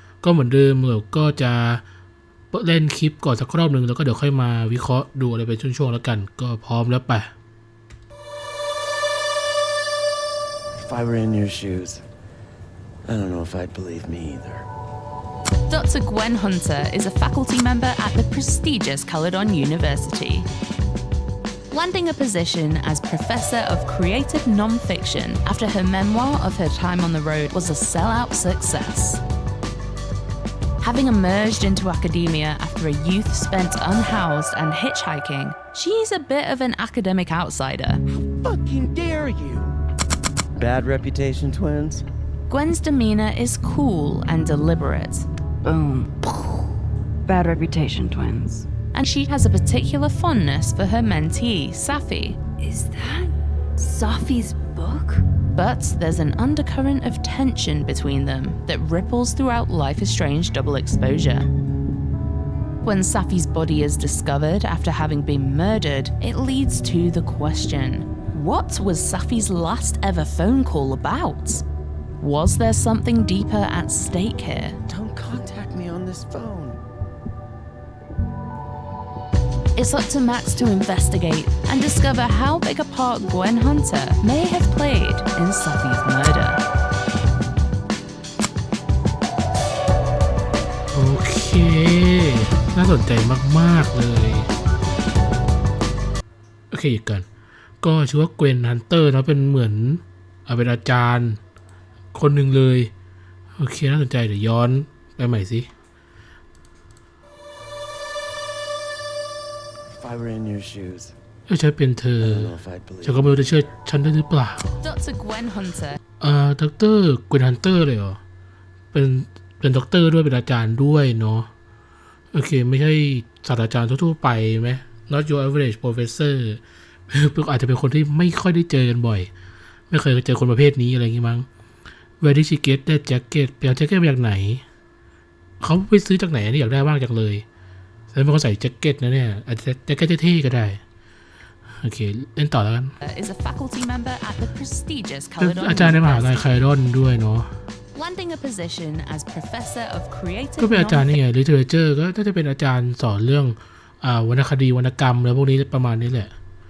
ก็เหมือนเดิมเราก็จะเล่นคลิปก่อนสักรอบหนึ่งแล้วก็เดี๋ยวค่อยมาวิเคราะห์ดูอะไรเป็นช่วงๆแล้วกัน ก็พร้อมแล้วไป If I were in your shoes, I don't know if I'd believe me either. Dr. Gwen Hunter is a faculty member at the prestigious Caledon University. Landing a position as Professor of Creative Nonfiction after her memoir of her time on the road was a sellout success. Having emerged into academia after a youth spent unhoused and hitchhiking, she's a bit of an academic outsider. How Fucking dare you! Bad reputation, twins? Gwen's demeanor is cool and deliberate, Boom. Bad reputation, twins. and she has a particular fondness for her mentee, Safi. Is that Safi's book? But there's an undercurrent of tension between them that ripples throughout Life is Strange double exposure. When Safi's body is discovered after having been murdered, it leads to the question what was Safi's last ever phone call about? Was there something deeper at stake here? Don't contact me on this phone. It's up to Max to investigate and discover how big a part Gwen Hunter may have played in Safi's murder. โอเค น่าสนใจมาก ๆ เลย โอเคอีกกัน ก็ชื่อว่าเกวนฮันเตอร์เนาะเป็นเหมือนเอาเป็นอาจารย์คนหนึ่งเลย โอเค น่าสนใจเดี๋ยวย้อน ไปใหม่สิ If I were in your shoes, เอ้ยฉันเป็นเธอ I don't know if I'd believe ฉันก็ไม่รู้จะเชื่อฉันได้หรือเปล่า Dr. Gwen Hunter เอ่อด็อกเตอร์เกวนฮันเตอร์เลยเหรอ เป็น เป็นด็อกเตอร์ด้วย เป็นอาจารย์ด้วยเนาะ โอเค ไม่ใช่ศาสตราจารย์ทั่วๆไปไหม not your average professor อาจจะเป็นคนที่ไม่ค่อยได้เจอกันบ่อย ไม่เคยเจอคนประเภทนี้อะไรอย่างงี้มั้ง where did she get that jacket ไปเอาแจ็คเก็ตมาจากไหน เขาไปซื้อจากไหนอันนี้อยากได้มากจังเลยฉันเป็นคนใส่แจ็คเก็ตนะเนี่ยอาจจะแจ็คเก็ตเท่ๆก็ได้ โอเค เล่นต่อแล้วกัน is a faculty member at the prestigious เป็น Caledon อาจารย์ในมหาลัยไค University, รอนด้วยเนาะ landing a position as Professor of Creative ก็เป็นอาจารย์นี่ไง literature ก็น่าจะเป็นอาจารย์สอนเรื่องอ่าวรรณคดีวรรณกรรมอะไรพวกนี้ประมาณนี้แหละ